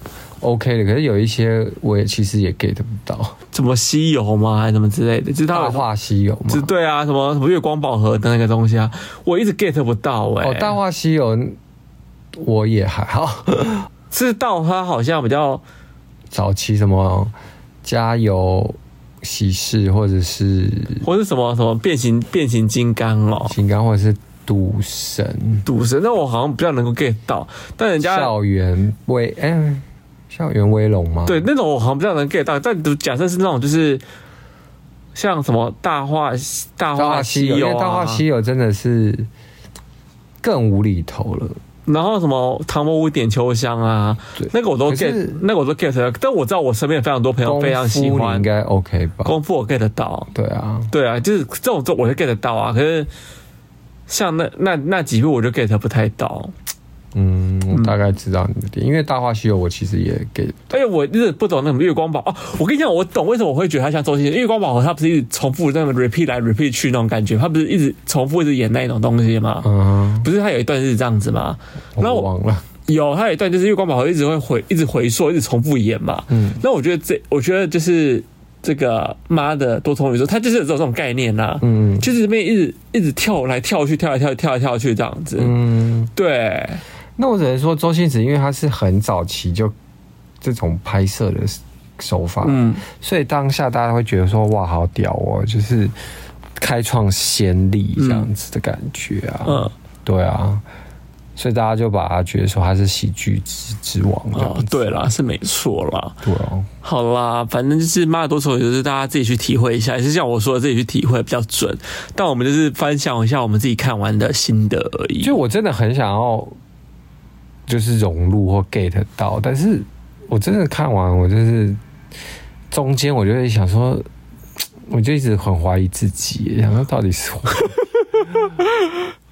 OK 的，可是有一些我也其实也 get 不到。什么西游嘛，还是什么之类的，知道大话西游嘛哦是，对啊，什么什么月光宝盒的那个东西啊，我一直 get 不到哎、哦，大话西游我也还好。 知道他好像比较早期什么加油喜事，或者是或是什么什么变形变形金刚哦，金刚，或者是赌神，赌神，那我好像比较能够 get 到，但人家校园威哎、校园威龙吗？对那种我好像比较能 get 到，但假设是那种就是像什么大话大大话话西西游，因游为大啊话，西游真的是更无厘头了。然后什么唐伯虎点秋香啊对，那个我都可 get，是那个我都 get 得到，但我知道我身边有非常多朋友功非常喜夫你欢应该 OK 吧？功夫，我 get 得到，对啊，对啊，就是这种这种我就 get 得到啊，可是像那那那几部我就 get 不太到。嗯，我大概知道你的点，因为《大话西游》我其实也给而且我一直不懂那什么月光宝哦，我跟你讲，我懂为什么我会觉得它像周星驰。月光宝盒它不是一直重复那么 repeat 来 repeat 去那种感觉，它不是一直重复一直演那种东西吗？嗯，不是，它有一段是这样子吗？那我我忘了，有，它有一段就是月光宝盒一直会回，一直回溯，一直重复演嘛。嗯，那我觉得这，我觉得就是这个妈的多重宇宙，它就是有这种概念啦、啊嗯就是这边一直一直跳来跳去，跳来跳去，跳来跳去这样子。嗯，对，那我只能说周星驰，因为他是很早期就这种拍摄的手法，嗯，所以当下大家会觉得说哇，好屌哦，就是开创先例这样子的感觉啊，嗯对啊。所以大家就把他觉得说他是喜剧之之王这样哦，子，对啦，是没错啦。对啊，好啦，反正就是妈的多愁，就是大家自己去体会一下，也是像我说的自己去体会比较准。但我们就是分享一下我们自己看完的心得而已。就我真的很想要，就是融入或 get 到，但是我真的看完，我就是中间我就会想说，我就一直很怀疑自己，想说到底是我